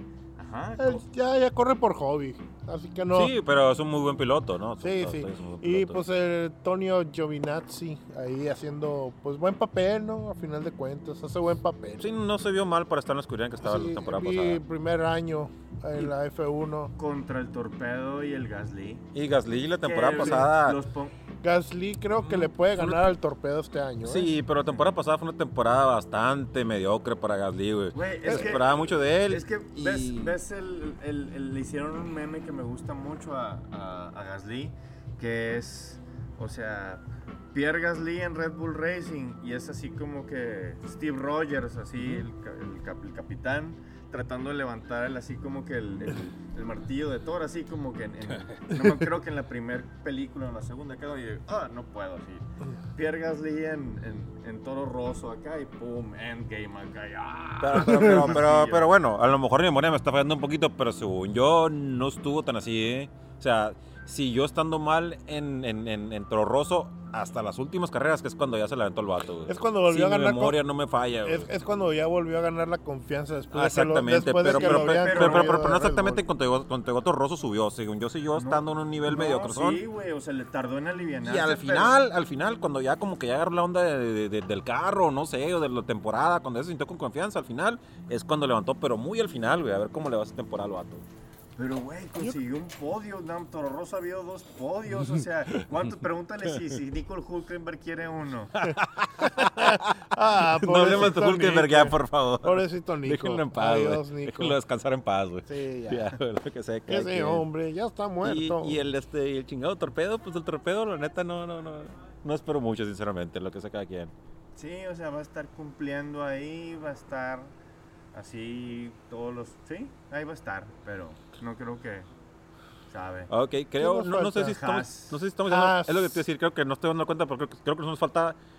Ajá. Él ya, ya corre por hobby, así que no. Sí, pero es un muy buen piloto, ¿no? Sí, Todos sí. ellos son muy Y pilotos. pues el Tonio Giovinazzi ahí haciendo pues buen papel, ¿no? A final de cuentas, hace buen papel. Sí, no se vio mal para estar en la oscuridad en que estaba pues, Sí, pues, la temporada mi pasada. primer año en la F1. Contra el torpedo y el Gasly. Y Gasly la temporada Que pasada. los pon- Gasly creo que le puede ganar al torpedo este año. ¿eh? Sí, pero la temporada pasada fue una temporada bastante mediocre para Gasly, güey. Güey, Se es que- esperaba mucho de él. Es que y- ves, ves el, el- el- le hicieron un meme que me gusta mucho a, a- a Gasly, que es, o sea, Pierre Gasly en Red Bull Racing y es así como que Steve Rogers, así, el ca- el, cap- el capitán, tratando de levantar el, así como que el, el- el martillo de Thor, así como que en, en- no me- creo que en la primera película, en la segunda, quedó y ah, no puedo, así. Pierre Gasly en, en, en Toro Rosso acá y pum, Endgame acá y ah. Pero, pero, pero, pero- Martillo. pero bueno, a lo mejor mi memoria me está fallando un poquito, pero según yo no estuvo tan así, ¿eh? O sea, si yo estando mal en, en, en, en Toro Rosso, hasta las últimas carreras, que es cuando ya se levantó el vato, güey. Es cuando volvió Si a ganar Mi memoria no me falla, güey. Es, es cuando ya volvió a ganar la confianza después Ah, de que lo- exactamente, después de pero, que pero, lo pero, habían pero, pero- pero corrido de no Red exactamente Bull. cuando llegó, cuando llegó Toro Rosso subió, según yo siguió estando en un nivel No, medio Sí, güey, o sea, le tardó en aliviar. Y al final, al final, cuando ya como que ya agarró la onda de- de- de- del carro, no sé, o de la temporada, cuando ya se sintió con confianza, al final es cuando levantó, pero muy al final, güey, a ver cómo le va a hacer temporada al vato. Pero, güey, consiguió un podio. Nam Toro Rosso había dos podios. O sea, ¿cuánto? Pregúntale si, si Nicole Hulkenberg quiere uno. Ah, No hablemos de pobrecito Hulkenberg Nico. ya, por favor. Pobrecito Nico. Déjenlo en paz, güey. Adiós, Nico. Déjenlo descansar en paz, güey. Sí, ya. Ya, güey, lo que sea, cada Ese quien. hombre ya está Y, muerto. y el, este, y el chingado torpedo, pues el torpedo, la neta, no, no, no. No espero mucho, sinceramente, lo que sea cada quien. Sí, o sea, va a estar cumpliendo ahí, va a estar así todos los. Sí, ahí va a estar, pero no creo que. ¿Sabe? Ah, Ok, creo, nos no, no sé falta? si Haas. estamos, no sé si estamos, Haas. es lo que te iba a decir, creo que no estoy dando cuenta, pero creo, que- creo que nos falta